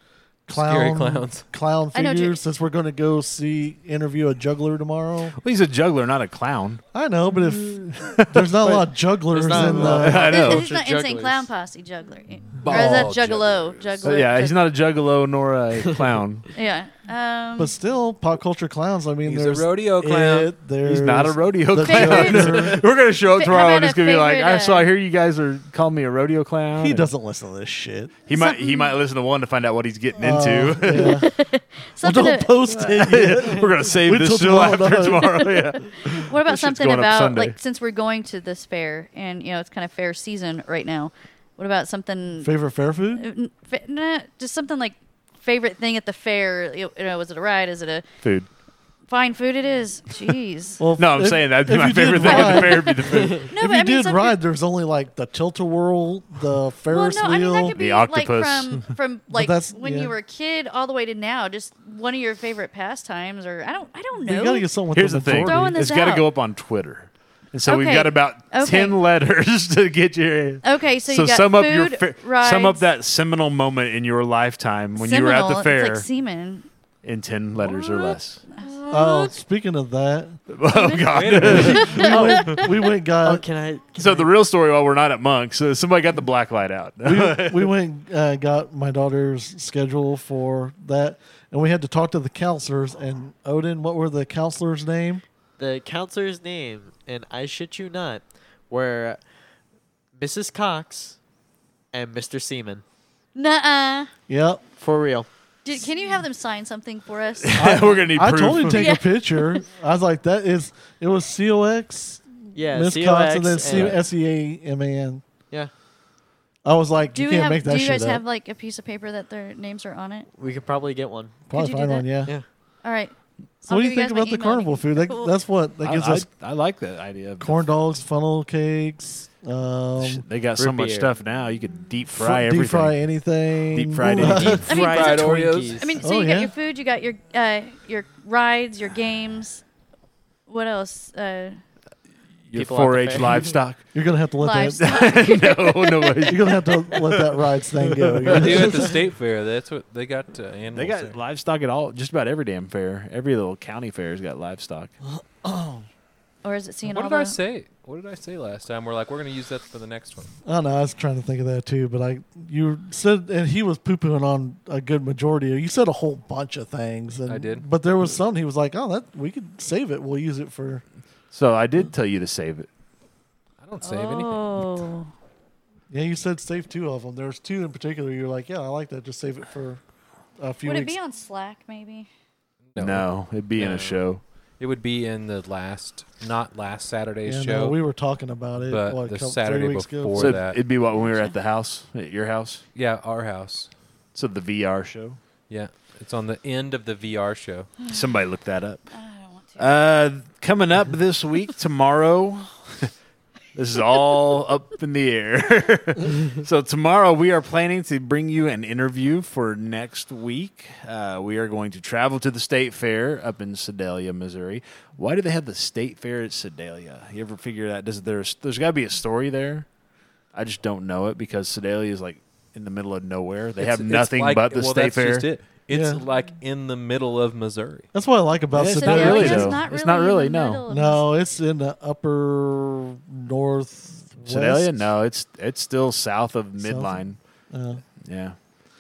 clown Scary clowns. clown I know what you- figures? Since we're going to go see interview a juggler tomorrow, well, he's a juggler, not a clown. I know, but if there's not a lot of jugglers in not a the, lot. I know. He's not Culture insane jugglers. clown posse juggler. or is that Ball juggalo? Uh, Juggler. yeah, he's not a juggalo nor a clown. Yeah. Um, but still pop culture clowns. I mean, He's a there's rodeo clown. It, there's he's not a rodeo the clown. juggler. We're gonna show up Fa- tomorrow how and about it's a gonna be like, favorite, I uh, so I hear you guys are calling me a rodeo clown. he and- doesn't listen to this shit. He might. He might listen to one to find out what he's getting Uh, Oh. into. yeah. well, something don't to- post it. Yet. We're gonna save Wait this till till tomorrow after night. tomorrow. Yeah. What about This shit's something going up about Sunday. like since we're going to this fair and you know it's kind of fair season right now? What about something? Favorite fair food? n- fa- nah, just something like favorite thing at the fair. You you know, was it a ride? Is it a Food. fine food? It is. Jeez. Well, No, I'm if- saying that'd be if my you did favorite thing at the ride- fair. Would be the food. no, if you did something- ride, there's only like the tilt a whirl, the Well, Ferris no, I mean wheel. that could The be like octopus. from from like that's- when yeah. you were a kid all the way to now. Just one of your favorite pastimes, or I don't, I don't But know. You gotta get something with Here's the the thing. majority. Throwing this It's got to out. go up on Twitter, and so we've Okay. got about Okay. ten letters to get your. okay, so, you got sum up food, your fa- sum up rides, that seminal moment in your lifetime when you were at the seminal, fair It's like semen. in ten letters or less. Oh, speaking of that, Oh God! Wait a minute. we went, we went Oh, got can I? Can So the real story, while we're not at Monk's, uh, somebody got the black light out. we went uh, got my daughter's schedule for that, and we had to talk to the counselors. And Odin, what were the counselors' name? the counselor's name, and I shit you not, were Mrs. Cox and Mr. Seaman. Nuh-uh. Yep, For real. Did, can you have them sign something for us? we're gonna need I proof. told him to take Yeah. a picture. I was like, that is it was COX, Yeah. Miss COX Cox, and then and- C- S-E-A-M-A-N. Yeah. I was like, do you we can't have? make that do you shit guys up. have like a piece of paper that their names are on it? We could probably get one. Probably could you do find that? one, yeah. Yeah. All right. So I'll what do give you you think guys my about the email. carnival food? That, Cool. That's what that I, gives I- us I like that idea. of the corn dogs, funnel cakes, um, They got so Root much beer. stuff now. You could deep fry deep everything. fry anything, Deep fried Ooh. anything. I mean, Fried so- Oreos. I mean, so Oh, you got yeah. your food, you got your uh, your rides, your games. What else? Uh, Your People at the 4-H fair. livestock. You're gonna have to let that. livestock. no, no way. You're gonna have to let that rides thing go. They do at the state fair. That's what they got. Uh, animals. They got there. livestock at all. Just about every damn fair. Every little county fair's got livestock. or is it seeing What all did I the- say? What did I say last time? We're like, we're gonna use that for the next one. I don't know. I was trying to think of that too, but I you said and he was poo pooing on a good majority. You said a whole bunch of things. And, I did. but there was some he was like, "Oh, that we could save it. We'll use it for." So I did tell you to save it. I don't save anything. Oh. Yeah, you said save two of them. There's two in particular. You're like, "Yeah, I like that. Just save it for a few Would it weeks." be on Slack maybe? No, it'd be in No. a show. It would be in the last, not last Saturday's Yeah, show. no, uh, we were talking about it. but what, the couple- three Saturday weeks ago? before- Or So that. it'd be what when we were at the house, at your house. yeah, our house. So the VR show. Yeah, it's on the end of the VR show. Somebody look that up. I don't want to. Uh, coming up this week, tomorrow. this is all up in the air. so tomorrow we are planning to bring you an interview for next week. Uh, we are going to travel to the state fair up in Sedalia, Missouri. Why do they have the state fair at Sedalia? You ever figure that? Does there's there's got to be a story there? I just don't know it because Sedalia is like in the middle of nowhere. They It's- have it's nothing like- but the well, state that's fair. Just it. It's Yeah. like in the middle of Missouri. That's what I like about Yes, Sedalia. it's not really, Sedalia's though. Not It's not really in really, no. the middle of No, it's in the upper north. Sedalia? No, it's it's still south of midline. Uh, Yeah.